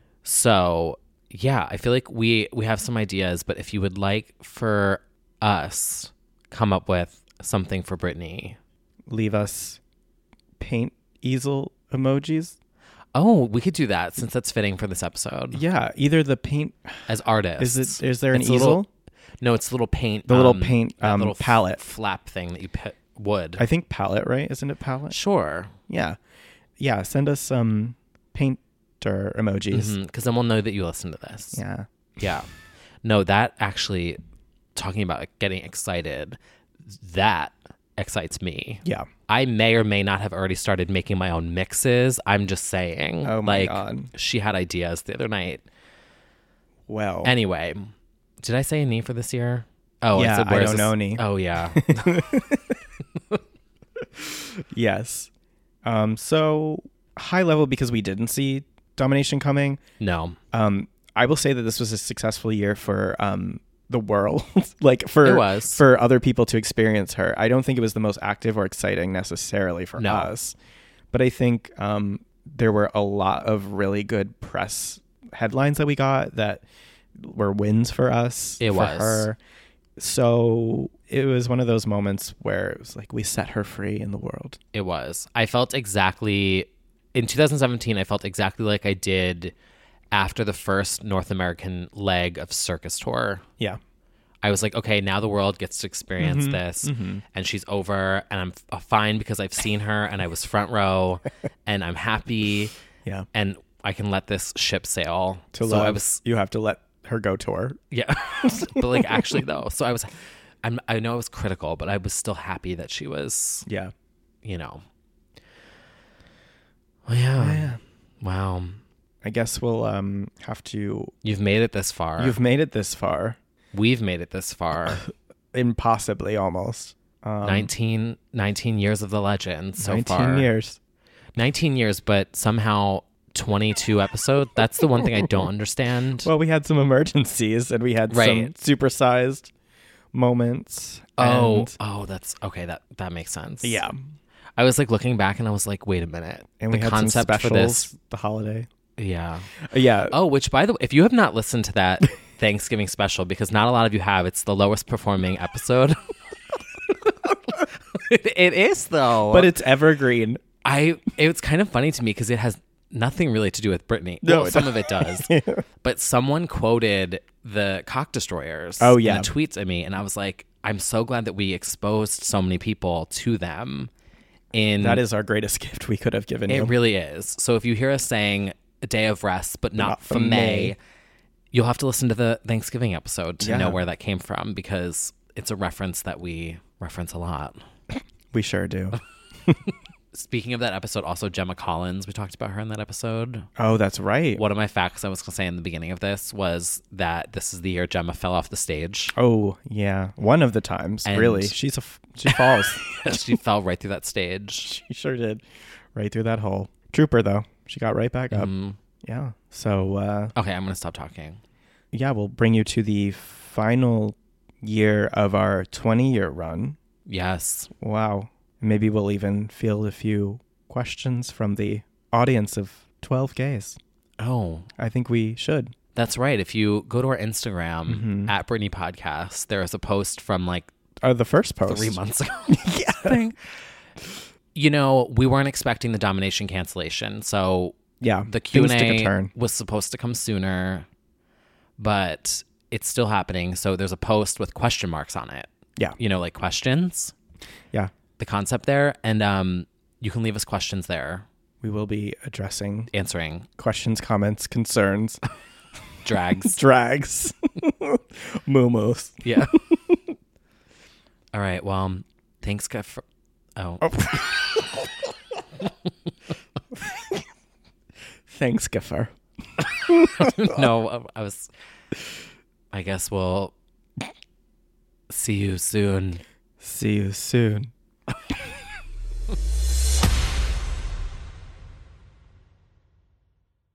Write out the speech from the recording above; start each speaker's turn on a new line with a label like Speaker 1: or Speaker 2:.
Speaker 1: So yeah, I feel like we we have some ideas, but if you would like for us come up with something for Brittany,
Speaker 2: leave us paint easel emojis.
Speaker 1: Oh, we could do that since that's fitting for this episode.
Speaker 2: Yeah, either the paint
Speaker 1: as artists.
Speaker 2: Is it- is there an
Speaker 1: a little-
Speaker 2: easel?
Speaker 1: no, it's a little paint.
Speaker 2: The little
Speaker 1: um,
Speaker 2: paint,
Speaker 1: that
Speaker 2: um,
Speaker 1: little f-
Speaker 2: palette.
Speaker 1: flap thing that you put wood.
Speaker 2: I think palette, right? Isn't it palette?
Speaker 1: Sure.
Speaker 2: Yeah. Yeah. Send us some painter emojis.
Speaker 1: Because Mm, then we'll know that you listen to this.
Speaker 2: Yeah.
Speaker 1: Yeah. No, that actually, talking about getting excited, that excites me.
Speaker 2: Yeah.
Speaker 1: I may or may not have already started making my own mixes. I'm just saying.
Speaker 2: Oh my
Speaker 1: like,
Speaker 2: God.
Speaker 1: She had ideas the other night.
Speaker 2: Well.
Speaker 1: Anyway, did I say a knee for this year? Oh,
Speaker 2: Yeah,
Speaker 1: I said
Speaker 2: I
Speaker 1: where's
Speaker 2: don't
Speaker 1: this-
Speaker 2: know knee.
Speaker 1: Oh yeah.
Speaker 2: Yes. Um, so high level because we didn't see domination coming.
Speaker 1: No.
Speaker 2: Um, I will say that this was a successful year for um the world, like for
Speaker 1: It was.
Speaker 2: for other people to experience her. I don't think it was the most active or exciting necessarily for
Speaker 1: No.
Speaker 2: us, but I think um there were a lot of really good press headlines that we got that were wins for us.
Speaker 1: It
Speaker 2: for
Speaker 1: was.
Speaker 2: her. So it was one of those moments where it was like we set her free in the world.
Speaker 1: It was. I felt exactly in 2017. I felt exactly like I did after the first North American leg of Circus Tour.
Speaker 2: Yeah.
Speaker 1: I was like, okay, now the world gets to experience
Speaker 2: Mhm,
Speaker 1: this,
Speaker 2: mhm.
Speaker 1: and she's over, and I'm f- uh, fine because I've seen her, and I was front row, and I'm happy,
Speaker 2: Yeah.
Speaker 1: and I can let this ship sail.
Speaker 2: To
Speaker 1: so
Speaker 2: love,
Speaker 1: I was,
Speaker 2: you have to let her go tour.
Speaker 1: yeah, but like actually though, so I was, I'm, I know I was critical, but I was still happy that she was,
Speaker 2: Yeah.
Speaker 1: you know. Well, yeah.
Speaker 2: yeah.
Speaker 1: Wow.
Speaker 2: I guess we'll um have to.
Speaker 1: You've made it this far.
Speaker 2: You've made it this far,
Speaker 1: We've made it this far.
Speaker 2: impossibly almost. Um,
Speaker 1: 19, 19 years of the legend so
Speaker 2: 19
Speaker 1: far.
Speaker 2: years.
Speaker 1: 19 years, but somehow 22 episode. That's the one thing I don't understand.
Speaker 2: Well, we had some emergencies and we had
Speaker 1: Right.
Speaker 2: some supersized moments.
Speaker 1: oh,
Speaker 2: and-
Speaker 1: oh, that's okay. That that makes sense.
Speaker 2: yeah.
Speaker 1: I was like looking back and I was like, wait a minute.
Speaker 2: And
Speaker 1: the
Speaker 2: we had
Speaker 1: concept
Speaker 2: some
Speaker 1: for
Speaker 2: specials.
Speaker 1: this.
Speaker 2: The holiday. Uh,
Speaker 1: Yeah.
Speaker 2: Yeah.
Speaker 1: Oh, which by the way, if you have not listened to that Thanksgiving special, because not a lot of you have, it's the lowest performing episode. it, it is though.
Speaker 2: But it's evergreen.
Speaker 1: Mm. I it's kind of funny to me because it has nothing really to do with Britney.
Speaker 2: No,
Speaker 1: Well,
Speaker 2: it
Speaker 1: some of it does. But someone quoted the cock destroyers.
Speaker 2: Oh,
Speaker 1: in
Speaker 2: yeah.
Speaker 1: the tweets at me, and I was like, I'm so glad that we exposed so many people to them. In
Speaker 2: That is our greatest gift we could have given you.
Speaker 1: it really is. So if you hear us saying a day of rest, but not,
Speaker 2: Not
Speaker 1: for
Speaker 2: for
Speaker 1: May,
Speaker 2: May.
Speaker 1: you'll have to listen to the Thanksgiving episode to
Speaker 2: Yeah.
Speaker 1: know where that came from because it's a reference that we reference a lot.
Speaker 2: we sure do.
Speaker 1: Speaking of that episode, also Gemma Collins, we talked about her in that episode.
Speaker 2: Oh, that's right.
Speaker 1: One of my facts I was going to say in the beginning of this was that this is the year Gemma fell off the stage.
Speaker 2: Oh, yeah. One of the times,
Speaker 1: And-
Speaker 2: really. She's a f- she falls.
Speaker 1: she fell right through that stage.
Speaker 2: she sure did. Right through that hole. Trooper though. She got right back up.
Speaker 1: Mm-hmm.
Speaker 2: Yeah. So uh,
Speaker 1: Okay, I'm gonna stop talking.
Speaker 2: yeah, we'll bring you to the final year of our 20 year run.
Speaker 1: Yes.
Speaker 2: Wow. Maybe we'll even field a few questions from the audience of 12 gays.
Speaker 1: Oh.
Speaker 2: I think we should.
Speaker 1: That's right. If you go to our Instagram
Speaker 2: Mhm.
Speaker 1: at Brittany Podcast, there is a post from like
Speaker 2: Or the first post.
Speaker 1: three months ago. You know, we weren't expecting the domination cancellation, so
Speaker 2: Yeah,
Speaker 1: the Q
Speaker 2: things
Speaker 1: and
Speaker 2: took a turn.
Speaker 1: A was supposed to come sooner, but it's still happening. So there's a post with question marks on it.
Speaker 2: Yeah.
Speaker 1: you know, like questions.
Speaker 2: Yeah.
Speaker 1: the concept there, and um, you can leave us questions there,
Speaker 2: We will be addressing
Speaker 1: answering
Speaker 2: questions, comments, concerns,
Speaker 1: drags.
Speaker 2: drags, momos.
Speaker 1: yeah. All right. Well, thanks, guy. For- oh.
Speaker 2: Thanks, Gaffer.
Speaker 1: no, I- I was. I guess we'll see you soon.
Speaker 2: See you soon.